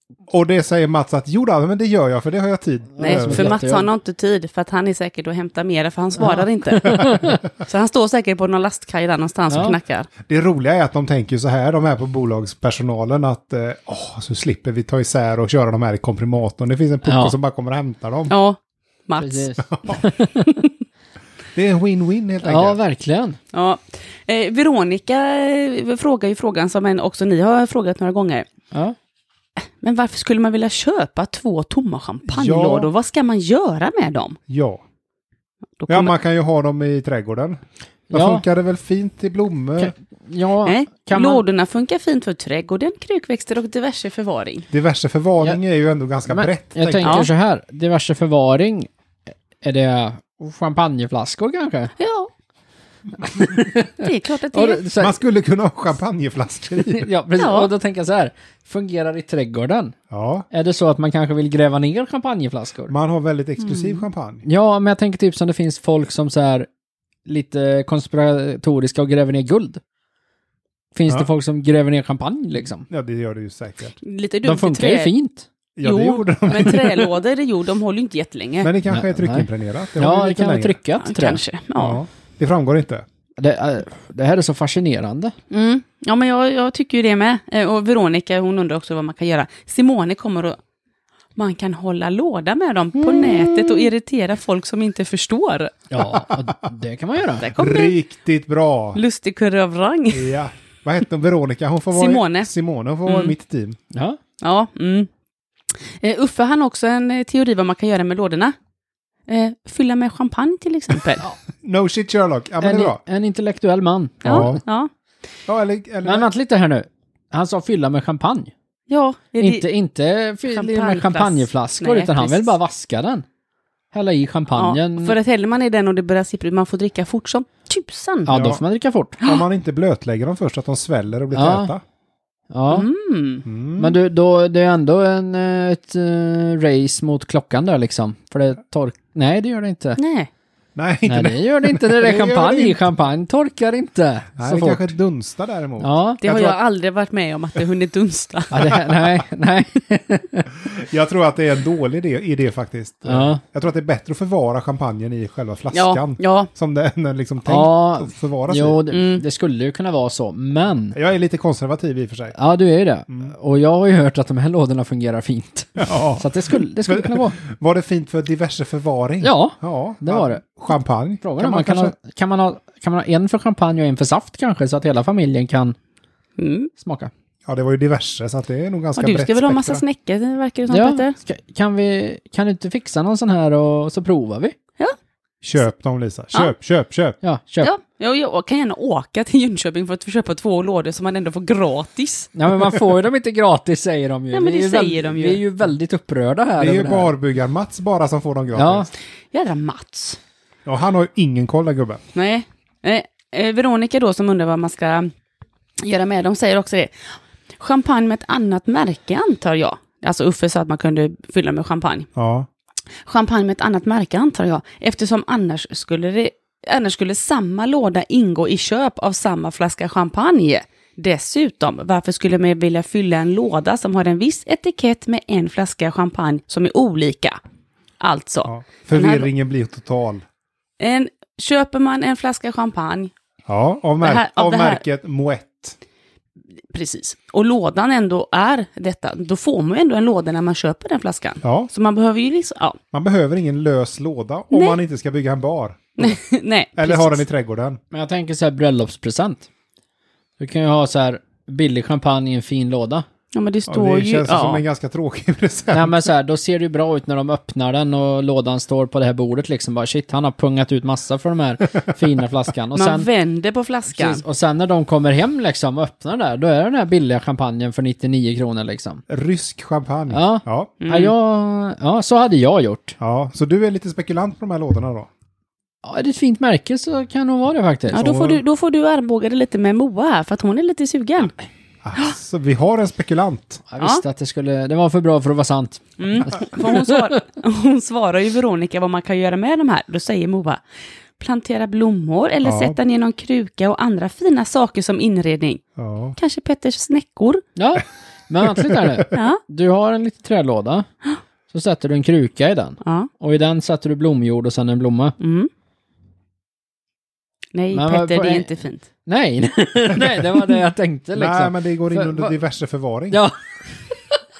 Och det säger Mats att jo då, men det gör jag för det har jag tid Nej, över." men för Mats jättejobb. han har inte tid, för att han är säkert och hämtar mera, för han svarar inte. så han står säkert på någon lastkaj där någonstans Ja. och knackar. Det roliga är att de tänker så här, de här på bolagspersonalen, att eh, åh, så slipper vi ta isär och köra de här i komprimatorn. Det finns en pucko Ja. som bara kommer och hämtar dem. Ja, Mats. Precis. Det är en win-win helt Ja, enkelt. verkligen. Ja. Eh, Veronica eh, frågar ju frågan som en också ni har frågat några gånger. Ja. Men varför skulle man vilja köpa två tomma champagnelådor? Ja. Vad ska man göra med dem? Ja. Då ja, kommer- man kan ju ha dem i trädgården. Det Ja. funkar det väl fint i blommor. Kan- Ja, Nej, kan man... Eh, lådorna funkar fint för trädgården, krukväxter och diverse förvaring. Diverse förvaring är ju ändå ganska Men brett. Jag tänker tänker jag. så här, diverse förvaring, är det champagneflaskor kanske? Ja, det är klart att det Och är. det- så jag. Man här, skulle kunna ha champagneflaskor i. ja, precis. Ja. Och då tänker jag så här, fungerar i trädgården? Ja, Är det så att man kanske vill gräva ner champagneflaskor? man har väldigt exklusiv Mm. champagne. Ja, men jag tänker typ som det finns folk som så här lite konspiratoriska och gräver ner guld. Finns Ja. det folk som gräver ner champagne liksom? Ja, det gör det ju säkert. Lite dumt De i funkar trä. ju fint. Ja, Jo. det gjorde de. Men trälådor, det- jo, de håller ju inte jättelänge. Men det kanske Nej, är tryckimpregnerat. Det håller Ja, ju det lite kan vara längre. tryckat ja, trä. kanske. Ja. Ja. Det framgår inte. Det, är- det här är så fascinerande. Mm. ja, men jag, jag tycker ju det med. Eh, Och Veronica, hon undrar också vad man kan göra. Simone kommer och... Man kan hålla låda med dem på Mm. nätet och irritera folk som inte förstår. Ja, och det kan man göra. Där kommer en Riktigt bra! lustig kurre av rang. Ja. Vad hette hon? Veronica? Hon får vara I, Simone. Mm. Simone, hon får vara i mitt team. Ja. Ja, mm. Eh, Uffe han har också en eh, teori vad man kan göra med lådorna. Eh, fylla med champagne till exempel. ja. No shit Sherlock. Ja, men det är En, bra. Mm. en intellektuell man. Ja. Ja, ja. Ja, eller, eller, Men vänta lite här nu. Han sa fylla med champagne. är det- Inte, inte fylla med Champagneflas- champagneflaskor, Nej, utan han precis. vill bara vaska den. Hälla i champagnen. ja. För att häller man i den och det börjar sippra ut, man får dricka fort som tusan. Ja, då Ja. får man dricka fort. Om man inte blötlägger dem först så att de sväller och blir Ja. täta. Ja. Mm. Mm. Men du, då, det är ändå en, eh, ett eh, race mot klockan där liksom. För det tork... Nej, det gör det inte. Nej. Nej, inte Nej, det. det gör det inte. Det Det är gör det champagne. inte. Champagne torkar inte Nej, så det fort. kanske dunstar däremot. Ja. Det Jag har tror jag aldrig varit med om att det hunnit dunsta. ja det, nej, nej. Jag tror att det är en dålig idé, idé faktiskt. Ja. Jag tror att det är bättre att förvara champagnen i själva Ja, flaskan. ja. Som den är liksom tänkt Ja. att förvaras Jo, i. det, Mm. det skulle ju kunna vara så, men... Jag är lite konservativ i och för sig. Ja, du är ju det. Och jag har ju hört att de här lådorna fungerar fint. Mm. Ja. Så att det skulle, det skulle kunna gå. Var det fint för diverse förvaring? Ja, Ja, det ja. var det. Champagne. frågan är om man kan, ha, kan, man ha, kan man ha en för champagne och en för saft kanske, så att hela familjen kan Mm. smaka. Ja, det var ju diverse, så att det är nog ganska Och du brett ska väl ha massa spektra. snäckor, det verkar det som, Ja, Petter? ska, kan, vi, kan du inte fixa någon sån här och så provar vi? Köp dem, Lisa. Ja. Köp, köp, köp. Ja, köp. Ja. Ja, ja, jag kan gärna åka till Jönköping för att köpa två lådor som man ändå får gratis. men man får ju dem inte gratis säger de ju. Nej, men Vi det är säger väldigt- de ju. Vi är ju väldigt upprörda här. Det är ju över här. barbyggaren-Mats bara som får dem gratis. Jädra Mats. Ja. Och han har ju ingen koll, den gubben. Nej. Eh, eh, Veronica då, som undrar vad man ska göra med dem, säger också det. Champagne med ett annat märke, antar jag. Alltså Uffe sa att man kunde fylla med champagne. Ja. Champagne med ett annat märke antar jag, eftersom annars skulle, det, annars skulle samma låda ingå i köp av samma flaska champagne. Dessutom, varför skulle man vilja fylla en låda som har en viss etikett med en flaska champagne som är olika? Alltså, Ja. Den här- Förvirringen blir total. en, köper man en flaska champagne, Ja, av, mär- Det här- av av, det här- märket Moët. precis, och lådan ändå är detta, då får man ju ändå en låda när man köper den flaskan. Ja, Så man behöver ju liksom, ja, man behöver ingen lös låda om Nej. man inte ska bygga en bar. nej. Eller precis. ha den i trädgården. Men jag tänker så här bröllopspresent. Du kan ju ha så här billig champagne i en fin låda. Ja, men det Ja, står det ju... känns som Ja. en ganska tråkig present. Nej men så här, då ser det ju bra ut när de öppnar den och lådan står på det här bordet liksom. Bara shit, han har pungat ut massa för de här fina flaskan. Och Man sen, vänder på flaskan. precis, och sen när de kommer hem liksom och öppnar där, då är det den här billiga champagnen för 99 kronor liksom. Rysk champagne. Ja. Ja. Mm. Ja, jag, ja, så hade jag gjort. Ja, så du är lite spekulant på de här lådorna då? Ja, är det ett fint märke så kan det nog vara det faktiskt. Ja, då får du, då får du armbåga dig lite med Moa här, för att hon är lite sugen. Alltså, vi har en spekulant. Jag visste att det skulle, det var för bra för att vara sant. Mm. För hon, svar, hon svarar ju Veronica vad man kan göra med de här. Då säger Moa, plantera blommor eller Ja. sätta ner någon kruka och andra fina saker som inredning. Ja. Kanske Petters snäckor. Ja, men vänta lite här nu. Ja. Du har en liten trälåda, så sätter du en kruka i den. ja. Och i den sätter du blomjord och sen en blomma. Mm. Nej, Men vad- Petter, vad det är är- inte fint. Nej, nej, det var det jag tänkte liksom. Nej, men det går in För- under vad- diverse förvaring. Ja,